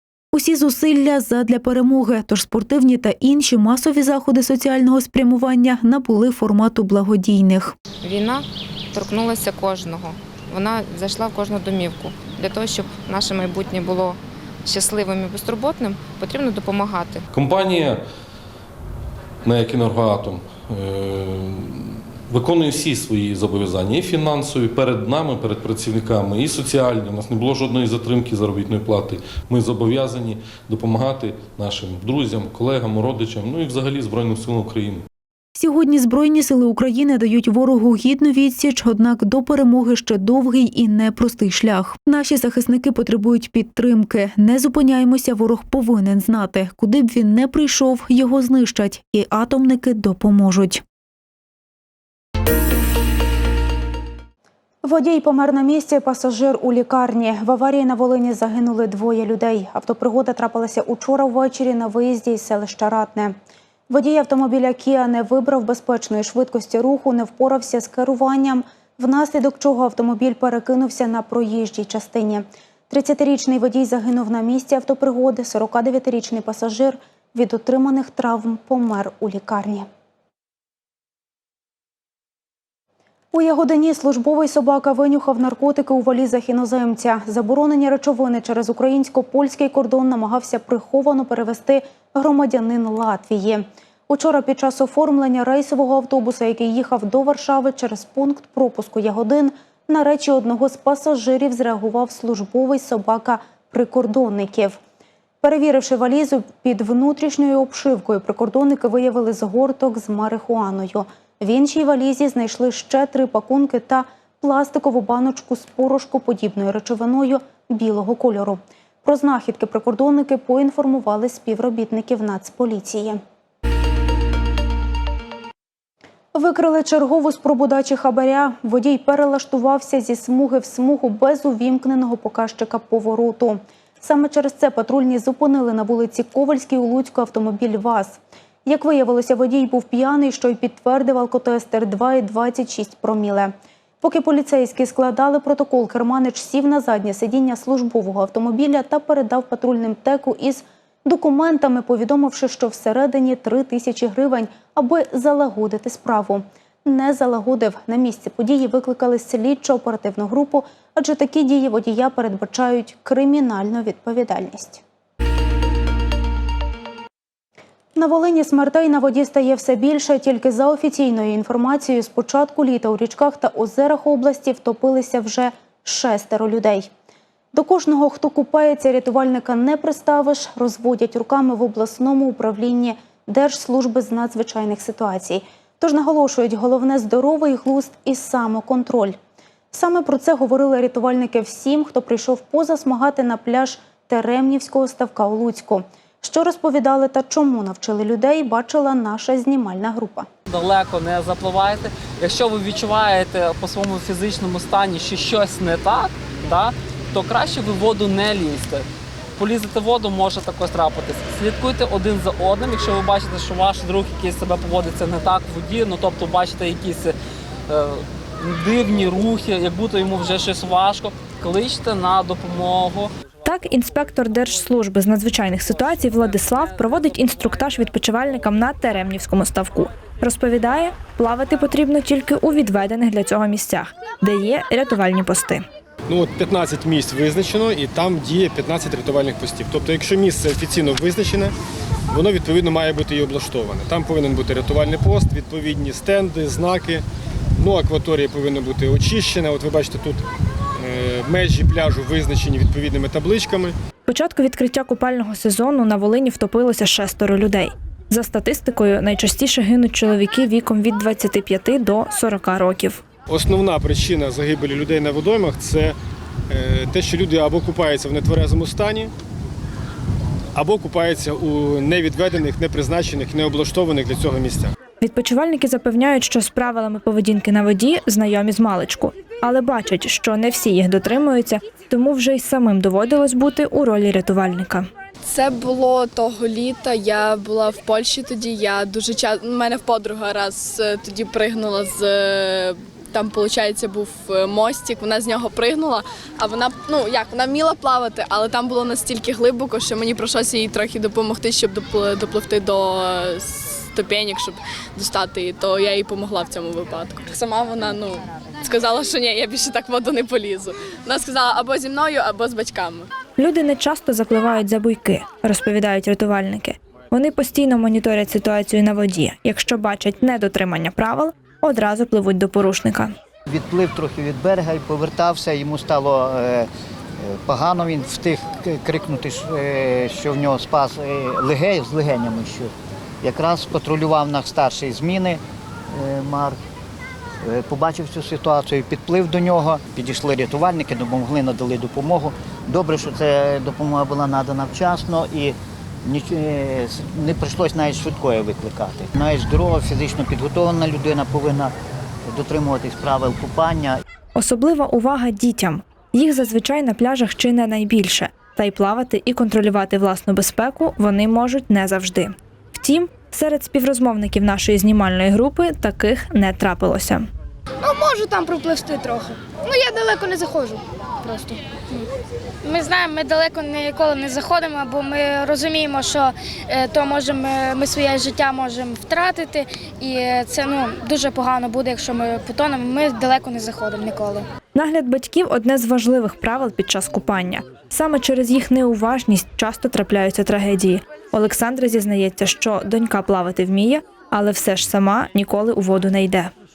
Усі зусилля задля перемоги, тож спортивні та інші масові заходи соціального спрямування набули формату благодійних. Війна торкнулася кожного. Вона зайшла в кожну домівку. Для того, щоб наше майбутнє було щасливим і безтурботним, потрібно допомагати. Компанія НЕК «Енергоатом» е, виконує всі свої зобов'язання і фінансові перед нами, перед працівниками, і соціальні. У нас не було жодної затримки заробітної плати. Ми зобов'язані допомагати нашим друзям, колегам, родичам, ну і взагалі Збройним силам України. Сьогодні Збройні сили України дають ворогу гідну відсіч, однак до перемоги ще довгий і непростий шлях. Наші захисники потребують підтримки. Не зупиняємося, ворог повинен знати, куди б він не прийшов, його знищать, і атомники допоможуть. Водій помер на місці, пасажир у лікарні. В аварії на Волині загинули двоє людей. Автопригода трапилася учора ввечері на виїзді із селища Ратне. Водій автомобіля Кія не вибрав безпечної швидкості руху, не впорався з керуванням, внаслідок чого автомобіль перекинувся на проїжджій частині. 30-річний водій загинув на місці автопригоди, 49-річний пасажир від отриманих травм помер у лікарні. У Ягодині службовий собака винюхав наркотики у валізах іноземця. Заборонені речовини через українсько-польський кордон намагався приховано перевести громадянин Латвії. Учора під час оформлення рейсового автобуса, який їхав до Варшави через пункт пропуску Ягодин, на речі одного з пасажирів зреагував службовий собака прикордонників. Перевіривши валізу під внутрішньою обшивкою, прикордонники виявили згорток з марихуаною. В іншій валізі знайшли ще три пакунки та пластикову баночку з порошкоподібною речовиною білого кольору. Про знахідки прикордонники поінформували співробітників Нацполіції. Викрили чергову спробу дачі хабаря. Водій перелаштувався зі смуги в смугу без увімкненого показчика повороту. Саме через це патрульні зупинили на вулиці Ковальській у Луцьку автомобіль ВАЗ. Як виявилося, водій був п'яний, що й підтвердив алкотестер 2,26 проміле. Поки поліцейські складали протокол, керманич сів на заднє сидіння службового автомобіля та передав патрульним теку із документами, повідомивши, що всередині 3 тисячі гривень, аби залагодити справу. Не залагодив. На місці події викликали слідчо оперативну групу, адже такі дії водія передбачають кримінальну відповідальність. На Волині смертей на воді стає все більше. Тільки за офіційною інформацією, з початку літа у річках та озерах області втопилися вже шестеро людей. До кожного, хто купається, рятувальника не приставиш, розводять руками в обласному управлінні Держслужби з надзвичайних ситуацій. Тож наголошують, головне здоровий глузд і самоконтроль. Саме про це говорили рятувальники всім, хто прийшов позасмагати на пляж Теремнівського ставка у Луцьку. Що розповідали та чому навчили людей, бачила наша знімальна група. далеко не запливайте. Якщо ви відчуваєте по своєму фізичному стані, що щось не так, да, то краще ви в воду не лізьте. Полізти в воду може також трапитись. Слідкуйте один за одним. Якщо ви бачите, що ваш друг якийсь себе поводиться не так в воді, ну тобто бачите якісь е, дивні рухи, як будто йому вже щось важко, кличте на допомогу. Так, інспектор Держслужби з надзвичайних ситуацій Владислав проводить інструктаж відпочивальникам на Теремнівському ставку. Розповідає, плавати потрібно тільки у відведених для цього місцях, де є рятувальні пости. Ну от 15 місць визначено, і там діє 15 рятувальних постів. Тобто, якщо місце офіційно визначене, воно відповідно має бути і облаштоване. Там повинен бути рятувальний пост, відповідні стенди, знаки. Ну, акваторія повинна бути очищена. От ви бачите, тут межі пляжу визначені відповідними табличками. Початку відкриття купального сезону на Волині втопилося шестеро людей. За статистикою, найчастіше гинуть чоловіки віком від 25 до 40 років. Основна причина загибелі людей на водоймах це е, те, що люди або купаються в нетверезому стані, або купаються у невідведених, непризначених, необлаштованих для цього місцях. Відпочивальники запевняють, що з правилами поведінки на воді знайомі з маличку, але бачать, що не всі їх дотримуються, тому вже й самим доводилось бути у ролі рятувальника. Це було того літа. Я була в Польщі тоді. Я дуже часто мене в подруга раз е, тоді пригнула з е, там, виходить, був е, мостик. Вона з нього пригнула. А вона ну як вона вміла плавати, але там було настільки глибоко, що мені прийшлося їй трохи допомогти, щоб допл- допливти до ступенек, щоб достати її. То я їй допомогла в цьому випадку. Сама вона ну сказала, що ні, я більше так в воду не полізу. Вона сказала або зі мною, або з батьками. Люди не часто запливають за буйки, розповідають рятувальники. Вони постійно моніторять ситуацію на воді. Якщо бачать недотримання правил, одразу пливуть до порушника. Відплив трохи від берега і повертався, йому стало е, е, погано, він встиг крикнути, що, е, в нього спас е, легень з легенями. Що якраз патрулював наш старший зміни е, Марк. Е, Побачив цю ситуацію, підплив до нього, підійшли рятувальники, допомогли, надали допомогу. Добре, що ця допомога була надана вчасно і е, не прийшлось навіть швидкої викликати. Навіть здорова, фізично підготовлена людина повинна дотримуватись правил купання. Особлива увага дітям. Їх зазвичай на пляжах чи не найбільше. Та й плавати і контролювати власну безпеку вони можуть не завжди. Втім, серед співрозмовників нашої знімальної групи таких не трапилося. Ну, можу там пропливти трохи. Ну, я далеко не заходжу просто. Ми знаємо, ми далеко ніколи не заходимо, бо ми розуміємо, що е, то можемо, ми своє життя можемо втратити, і е, це ну, дуже погано буде, якщо ми потонемо. Ми далеко не заходимо ніколи. Нагляд батьків одне з важливих правил під час купання. Саме через їх неуважність часто трапляються трагедії. Олександра зізнається, що донька плавати вміє, але все ж сама ніколи у воду не йде.